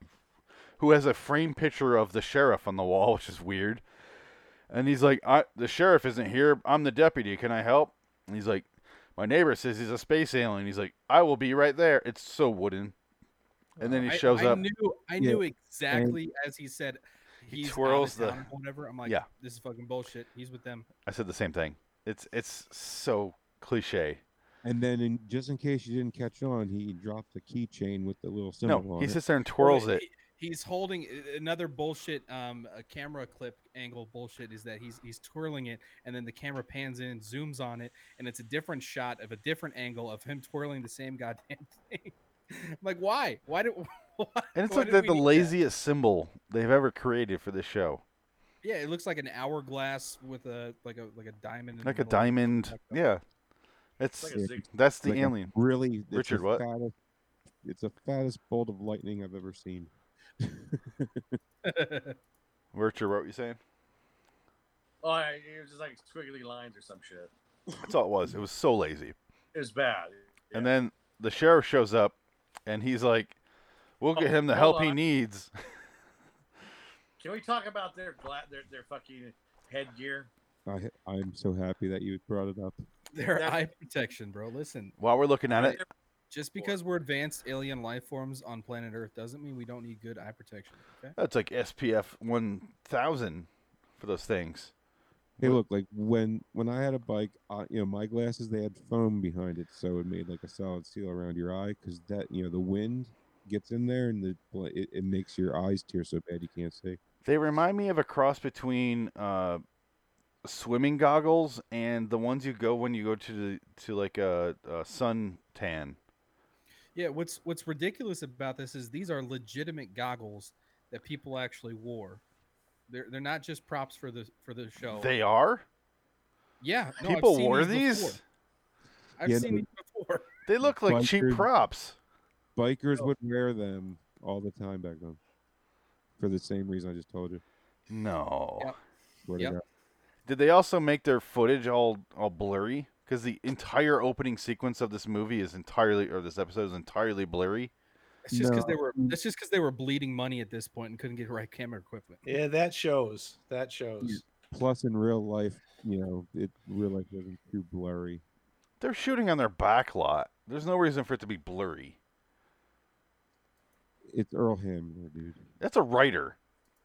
who has a framed picture of the sheriff on the wall, which is weird. And he's like, I, the sheriff isn't here. I'm the deputy. Can I help? And he's like, my neighbor says he's a space alien. He's like, I will be right there. It's so wooden. And then he I- shows I, up. Knew, I Yeah, knew and- exactly as he said. He's out of twirls the- town or whatever. I'm like, Yeah. this is fucking bullshit. He's with them. I said the same thing. It's it's so cliche. And then, in, just in case you didn't catch on, he dropped the keychain with the little symbol. No, on he it. sits there and twirls it. He's holding a- another bullshit um, a camera clip angle bullshit is that he's he's twirling it and then the camera pans in, zooms on it, and it's a different shot of a different angle of him twirling the same goddamn thing. I'm like, why? Why do? Why, And it's why like did the, we the need that? laziest symbol they've ever created for this show. Yeah, it looks like an hourglass with a like a like a diamond. in the Like a middle of it. diamond. Yeah. It's like a zig- that's the Like a alien. Really, it's Richard, the what? fattest- it's the fattest bolt of lightning I've ever seen. Richard, what were you saying? Oh, yeah, it was just like squiggly lines or some shit. That's all it was. It was so lazy. It was bad. And then the sheriff shows up and he's like, We'll get Oh, him the hold help he uh, on. needs. Can we talk about their gla- their their fucking headgear? I, I'm so happy that you brought it up. Their eye protection, bro. Listen, While we're looking at it, just because we're advanced alien life forms on planet Earth doesn't mean we don't need good eye protection. Okay. that's like SPF one thousand for those things. Hey, look, like when when I had a bike, I, you know, my glasses they had foam behind it, so it made like a solid seal around your eye because that you know the wind gets in there and the bl- it, it makes your eyes tear so bad you can't see. They remind me of a cross between uh, swimming goggles and the ones you go when you go to the, to like a, a sun tan. Yeah. What's What's ridiculous about this is these are legitimate goggles that people actually wore. They're They're not just props for the for the show. They are. Yeah. no, Oh. I've People seen wore these. these. before. I've Yeah, seen no. these before. They look like cheap Bikers- props. Bikers would wear them all the time back then, for the same reason I just told you. No. Swear to Yep. God. Did they also make their footage all all blurry? Because the entire opening sequence of this movie is entirely, or this episode is entirely blurry. It's just because they No. were. That's just because they were bleeding money at this point and couldn't get the right camera equipment. Yeah, that shows. That shows. Plus, in real life, you know, it real life wasn't too blurry. They're shooting on their back lot. There's no reason for it to be blurry. It's Earl Hamner, dude. That's a writer.